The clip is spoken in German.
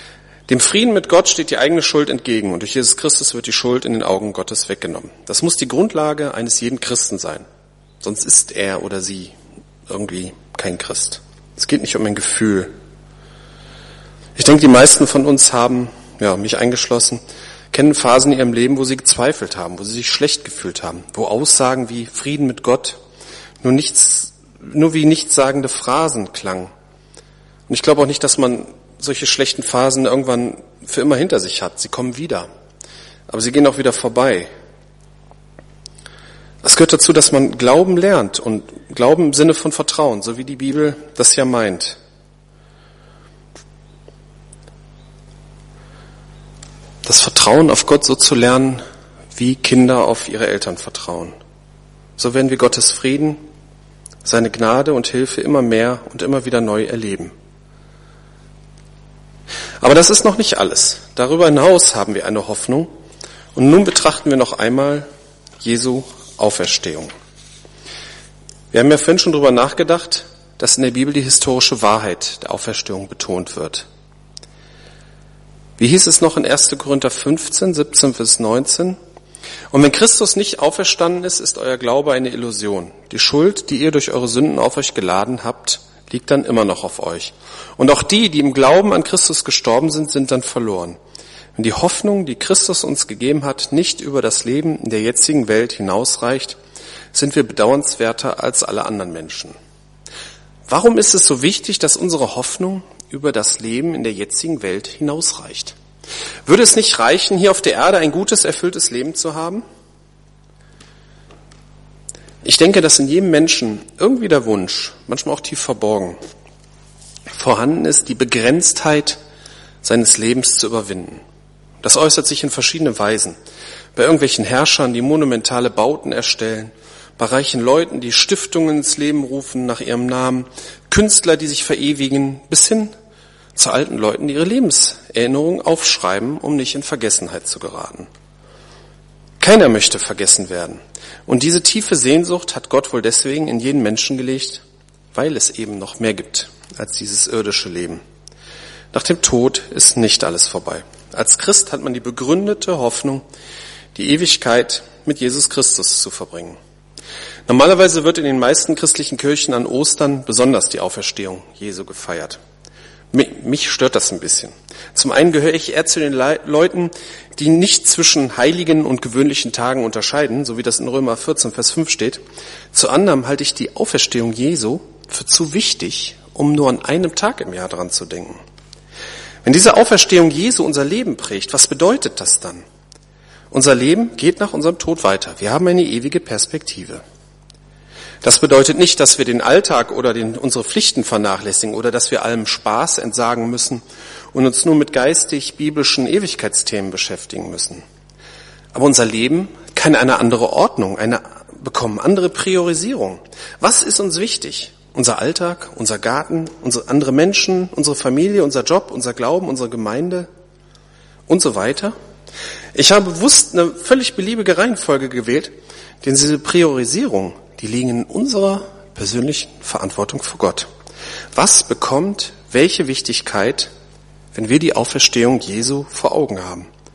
Dem Frieden mit Gott steht die eigene Schuld entgegen und durch Jesus Christus wird die Schuld in den Augen Gottes weggenommen. Das muss die Grundlage eines jeden Christen sein. Sonst ist er oder sie irgendwie kein Christ. Es geht nicht um ein Gefühl. Ich denke, die meisten von uns haben, ja, mich eingeschlossen, kennen Phasen in ihrem Leben, wo sie gezweifelt haben, wo sie sich schlecht gefühlt haben, wo Aussagen wie Frieden mit Gott nur nichts, nur wie nichtssagende Phrasen klangen. Und ich glaube auch nicht, dass man solche schlechten Phasen irgendwann für immer hinter sich hat. Sie kommen wieder. Aber sie gehen auch wieder vorbei. Es gehört dazu, dass man Glauben lernt und Glauben im Sinne von Vertrauen, so wie die Bibel das ja meint. Das Vertrauen auf Gott so zu lernen, wie Kinder auf ihre Eltern vertrauen. So werden wir Gottes Frieden, seine Gnade und Hilfe immer mehr und immer wieder neu erleben. Aber das ist noch nicht alles. Darüber hinaus haben wir eine Hoffnung. Und nun betrachten wir noch einmal Jesu Auferstehung. Wir haben ja vorhin schon drüber nachgedacht, dass in der Bibel die historische Wahrheit der Auferstehung betont wird. Wie hieß es noch in 1. Korinther 15, 17 bis 19? Und wenn Christus nicht auferstanden ist, ist euer Glaube eine Illusion. Die Schuld, die ihr durch eure Sünden auf euch geladen habt, liegt dann immer noch auf euch. Und auch die, die im Glauben an Christus gestorben sind, sind dann verloren. Wenn die Hoffnung, die Christus uns gegeben hat, nicht über das Leben in der jetzigen Welt hinausreicht, sind wir bedauernswerter als alle anderen Menschen. Warum ist es so wichtig, dass unsere Hoffnung über das Leben in der jetzigen Welt hinausreicht? Würde es nicht reichen, hier auf der Erde ein gutes, erfülltes Leben zu haben? Ich denke, dass in jedem Menschen irgendwie der Wunsch, manchmal auch tief verborgen, vorhanden ist, die Begrenztheit seines Lebens zu überwinden. Das äußert sich in verschiedenen Weisen. Bei irgendwelchen Herrschern, die monumentale Bauten erstellen, bei reichen Leuten, die Stiftungen ins Leben rufen nach ihrem Namen, Künstler, die sich verewigen, bis hin zu alten Leuten, ihre Lebenserinnerungen aufschreiben, um nicht in Vergessenheit zu geraten. Keiner möchte vergessen werden. Und diese tiefe Sehnsucht hat Gott wohl deswegen in jeden Menschen gelegt, weil es eben noch mehr gibt als dieses irdische Leben. Nach dem Tod ist nicht alles vorbei. Als Christ hat man die begründete Hoffnung, die Ewigkeit mit Jesus Christus zu verbringen. Normalerweise wird in den meisten christlichen Kirchen an Ostern besonders die Auferstehung Jesu gefeiert. Mich stört das ein bisschen. Zum einen gehöre ich eher zu den Leuten, die nicht zwischen heiligen und gewöhnlichen Tagen unterscheiden, so wie das in Römer 14, Vers 5 steht. Zu anderem halte ich die Auferstehung Jesu für zu wichtig, um nur an einem Tag im Jahr dran zu denken. Wenn diese Auferstehung Jesu unser Leben prägt, was bedeutet das dann? Unser Leben geht nach unserem Tod weiter. Wir haben eine ewige Perspektive. Das bedeutet nicht, dass wir den Alltag oder den, unsere Pflichten vernachlässigen oder dass wir allem Spaß entsagen müssen und uns nur mit geistig-biblischen Ewigkeitsthemen beschäftigen müssen. Aber unser Leben kann eine andere Ordnung, eine, bekommen andere Priorisierung. Was ist uns wichtig? Unser Alltag, unser Garten, unsere andere Menschen, unsere Familie, unser Job, unser Glauben, unsere Gemeinde und so weiter? Ich habe bewusst eine völlig beliebige Reihenfolge gewählt, denn diese Priorisierung die liegen in unserer persönlichen Verantwortung vor Gott. Was bekommt welche Wichtigkeit, wenn wir die Auferstehung Jesu vor Augen haben?